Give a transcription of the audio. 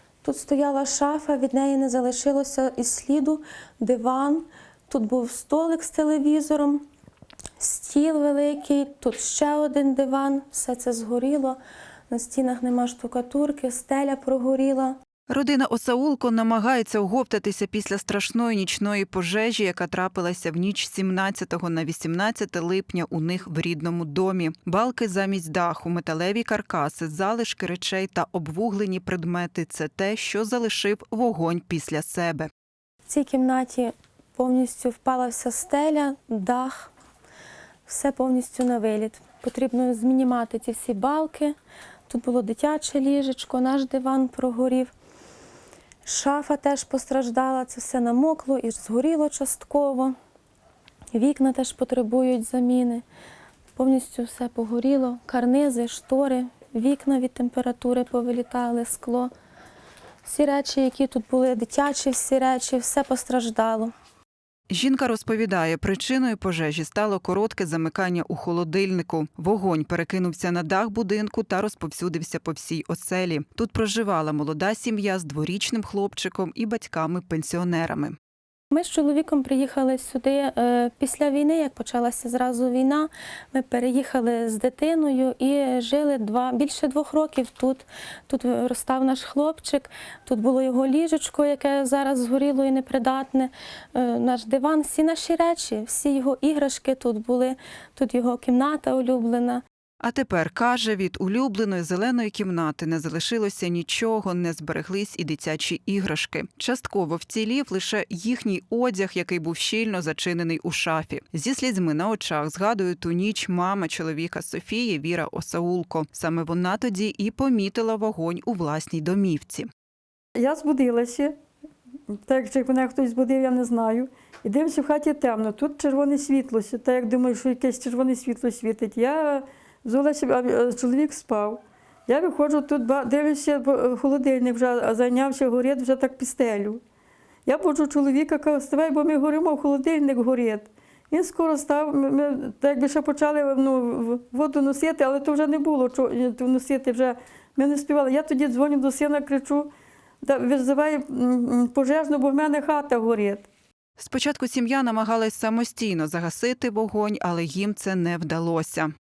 Тут стояла шафа, від неї не залишилося і сліду, диван. Тут був столик з телевізором, стіл великий, тут ще один диван. Все це згоріло. На стінах нема штукатурки, стеля прогоріла. Родина Осаулко намагається оговтатися після страшної нічної пожежі, яка трапилася в ніч з 17 на 18 липня у них в рідному домі. Балки замість даху, металеві каркаси, залишки речей та обвуглені предмети це те, що залишив вогонь після себе. В цій кімнаті повністю впала вся стеля, дах, все повністю на виліт. Потрібно знімати ці всі балки. Тут було дитяче ліжечко, наш диван прогорів. Шафа теж постраждала, це все намокло і згоріло частково. Вікна теж потребують заміни. Повністю все погоріло. Карнизи, штори, вікна від температури повилітали, скло. Всі речі, які тут були, дитячі всі речі, все постраждало. Жінка розповідає, причиною пожежі стало коротке замикання у холодильнику. Вогонь перекинувся на дах будинку та розповсюдився по всій оселі. Тут проживала молода сім'я з дворічним хлопчиком і батьками-пенсіонерами. Ми з чоловіком приїхали сюди е, після війни, як почалася зразу війна. Ми переїхали з дитиною і жили два, більше двох років тут. Тут ростав наш хлопчик, тут було його ліжечко, яке зараз згоріло і непридатне, е, наш диван, всі наші речі, всі його іграшки тут були, тут його кімната улюблена. А тепер каже, від улюбленої зеленої кімнати не залишилося нічого, не збереглись і дитячі іграшки. Частково вцілів лише їхній одяг, який був щільно зачинений у шафі. Зі слізьми на очах згадує ту ніч мама чоловіка Софії Віра Осаулко. Саме вона тоді і помітила вогонь у власній домівці. Я збудилася, так чи мене хтось збудив, я не знаю. І дивлюся, в хаті темно. Тут червоне світло, так як думаю, що якесь червоне світло світить. Я а е, чоловік спав. Я виходжу тут, дивлюся, е, холодильник вже зайнявся, горить вже так пістелю. Я бачу чоловіка, кажу, вставай, бо ми горимо, холодильник горить. Він скоро став, ми, так якби ще почали ну, воду носити, але то вже не було чого носити. Вже ми не співали. Я тоді дзвоню до сина, кричу, «Да, визивай пожежну, бо в мене хата горить. Спочатку сім'я намагалась самостійно загасити вогонь, але їм це не вдалося.